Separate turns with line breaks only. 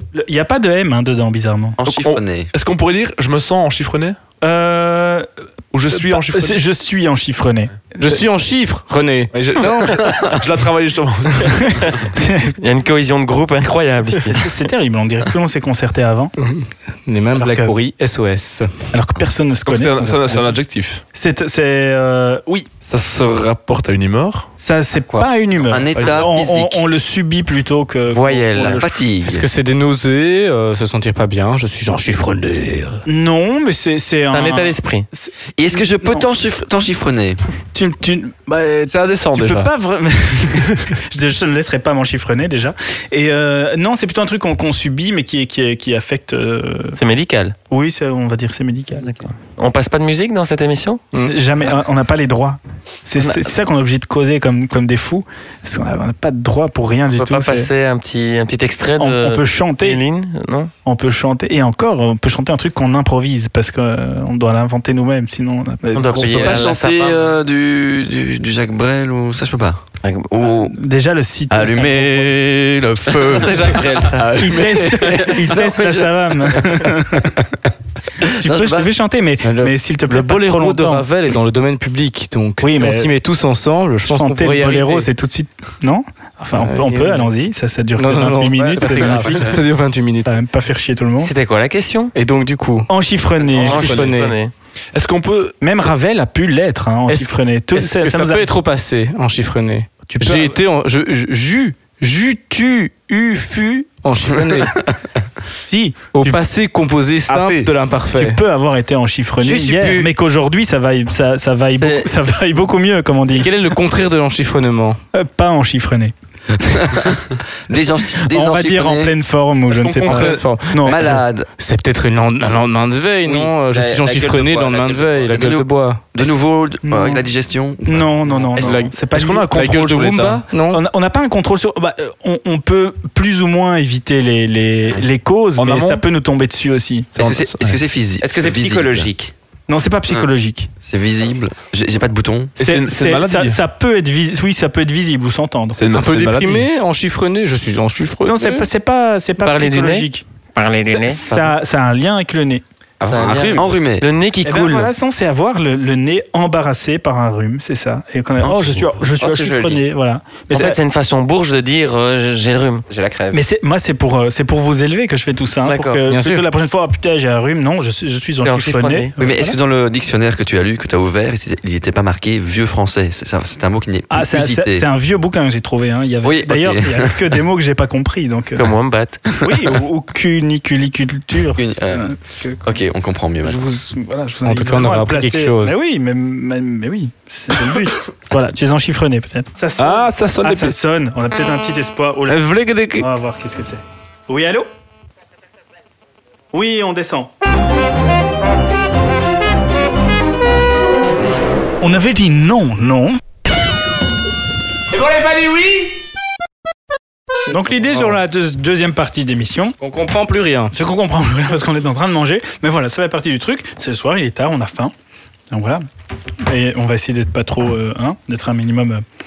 Il n'y a pas de M hein, dedans, bizarrement.
En
Donc, on-
chiffronné.
Est-ce qu'on pourrait dire je me sens en chiffronné
Euh,
Ou je suis en chiffronné
c'est- je suis enchiffrené.
Je suis en chiffres, René.
Ouais, je- Non, je la travaille justement.
Il y a une cohésion de groupe incroyable ici.
C'est terrible, on dirait que tout le monde s'est concerté avant,
Les mêmes
Alors
Black
que-
Pourri, SOS.
alors que personne ne se
Donc,
connaît.
C'est un, c'est un- c'est un adjectif.
C'est, c'est, euh, oui,
Ça se rapporte à une humeur.
ça c'est
quoi
pas une humeur. Euh,
Un état
on, on-
physique.
on le subit plutôt que.
Voyelle.
qu'on
La
le-
fatigue.
Est-ce que c'est des nausées, euh, se sentir pas bien Je suis en chiffronné.
Non, mais c'est, c'est un.
Un état d'esprit.
Et est-ce que je peux
Non.
t'en chiffre- t'en chiffronner
Tu, tu, bah,
Ça descend
tu
déjà.
peux pas vraiment. je, je ne laisserai pas m'enchiffronner déjà. Et euh, non, c'est plutôt un truc qu'on, qu'on subit, mais qui, qui, qui affecte. euh,
C'est médical.
Oui, c'est- on va dire que c'est médical.
D'accord. On passe pas de musique dans cette émission
Mmh.
Jamais, on n'a pas les droits. C'est
On a-
c'est- c'est ça qu'on est obligé de causer comme, comme des fous. Parce qu'on a- on n'a pas de droit pour rien du
On peut
tout.
pas
c'est-
passer un petit, un petit extrait de.
on, on peut chanter,
Céline, non
on peut chanter, et encore, on peut chanter un truc qu'on improvise parce qu'on doit l'inventer nous-mêmes, sinon. On, a-
On doit
Je
payer
peux pas
la- la
chanter
sapin.
euh, du, du, du Jacques Brel ou ça je peux pas.
Avec-
Ou
Déjà le site.
Ah,
allumer le feu.
C'est Jacques Brel, ça.
Il teste, il teste la savane. tu
Non,
peux,
je-
je vais chanter, mais,
Le-
mais s'il te plaît,
Le
pas trop
boléro de
longtemps.
Ravel est dans le domaine public, donc
Oui,
si on
mais-
s'y met tous ensemble, je pense qu'on
Chanter
pourrait y
le boléro,
arriver.
c'est tout de suite. Non Enfin, on
Euh,
peut, on
il y a-
peut, allons-y. Ça, ça dure
Non,
que
non,
28
non, ça-
minutes,
ça
c'est
fait grave.
magnifique.
Ça dure 28 minutes.
Ça va même pas faire chier tout le monde.
C'était quoi la question Oh,
Et donc du coup,
Enchiffrené.
Enchiffrené. Enchiffronné.
Enchiffronné.
Est-ce qu'on peut.
Même Ravel a pu l'être, hein,
Est-ce-
enchiffrené. Tout-
est-ce que ça,
nous a-
peut être au passé en chiffronné
Tu peux-
J'ai été en... Je, je, jus, jus, tu, u, fu en chiffronné.
Si,
au
Tu-
passé composé simple
Assez.
de l'imparfait.
tu peux avoir été enchiffrené
Je suis
hier,
plus.
mais qu'aujourd'hui, ça vaille, ça, ça, vaille
C'est-
beaucoup, ça vaille beaucoup mieux, comme on dit.
Quel est le contraire de l'enchiffronnement
Euh, Pas enchiffrené.
Des, en- des
On va dire en
enchiffronnés,
pleine forme ou je ne sais pas.
Contraire- enfin,
Non,
malades.
C'est peut-être une lend- un lendemain de veille,
Oui,
non Euh, Je
la-
suis
la
enchiffronné
gueule de
le
bois,
lendemain
la
de
gueule de
veille,
bois.
la gueule de bois.
De nouveau euh,
Non.
avec la digestion.
non, non, non.
Est-ce
non.
la-
C'est pas
Est-ce qu'on a un
La
contrôle
gueule de
sur l'état
Wumba Non
On a- on n'a pas un contrôle sur. bah, euh, on, on peut plus ou moins éviter les, les, les causes,
En
mais
amont
ça peut nous tomber dessus aussi.
Est-ce que c'est est-ce que c'est physique
Est-ce que c'est
visible
psychologique
Non, c'est pas psychologique.
C'est visible. J'ai j'ai pas de bouton.
Mmh. Et C'est une-
c'est-
c'est une maladie.
ça, ça peut être vis- oui, ça peut être visible ou s'entendre.
C'est une-
Un peu
c'est une maladie.
déprimé, enchiffronné Je suis enchiffronné.
Non, c'est pas, c'est pas, c'est pas
Parler du nez
psychologique.
Parler Ah,
Ça- Ça, ça a un lien avec le nez.
Avoir
Ça
un
a l'air-
rhume.
Enrhumé.
Le nez qui
Eh ben
coule.
voilà, non, c'est avoir le, le nez embarrassé par un rhume, c'est ça. Et quand oh, je suis, je suis
Ah,
Oh, c'est
enchiffronné, voilà. Mais
en
c'est-
fait, c'est une façon bourge de dire euh, j'ai- j'ai le rhume.
J'ai la crève.
mais c'est, moi, c'est pour, euh, c'est pour vous élever que je fais tout ça. hein, pour
D'accord,
que,
bien
plutôt
sûr.
la prochaine fois, ah, putain, j'ai un rhume. Non, je suis, je suis enchiffronné.
enchiffronné.
Oui, mais est-ce que dans le dictionnaire que tu as lu, que tu as ouvert, il n'était pas marqué vieux français C'est ça- c'est un mot qui n'est
Ah,
pas
c'est un- c'est
usité.
c'est un vieux bouquin que j'ai trouvé. Hein. Il y avait
Oui, ok.
d'ailleurs il y avait que des mots que j'ai pas compris. Donc euh,
Comme Wombat.
oui, ou, ou cuniculiculture.
Une- euh,
Euh, que-
Ok, on comprend mieux.
je
maintenant.
vous, voilà, je vous
En
invite
tout cas, on
vraiment
aura
à le
appris quelque
placer.
chose.
Mais oui, mais, mais, mais oui, c'est le but. voilà, tu es enchiffronné peut-être. Ça sonne.
Ah, ça sonne
Ah,
les
ça sonne. On a peut-être un petit espoir. Oh là, on va voir qu'est-ce que c'est. Oui, allô Oui, on descend. On avait dit non, non. Et on n'avait pas dit oui donc l'idée sur la deux- deuxième partie d'émission,
On comprend plus rien.
c'est qu'on comprend rien parce qu'on est en train de manger, mais voilà, ça fait partie du truc. C'est le soir, il est tard, on a faim, donc voilà. Et on va essayer d'être pas trop, euh, hein, d'être un minimum. euh.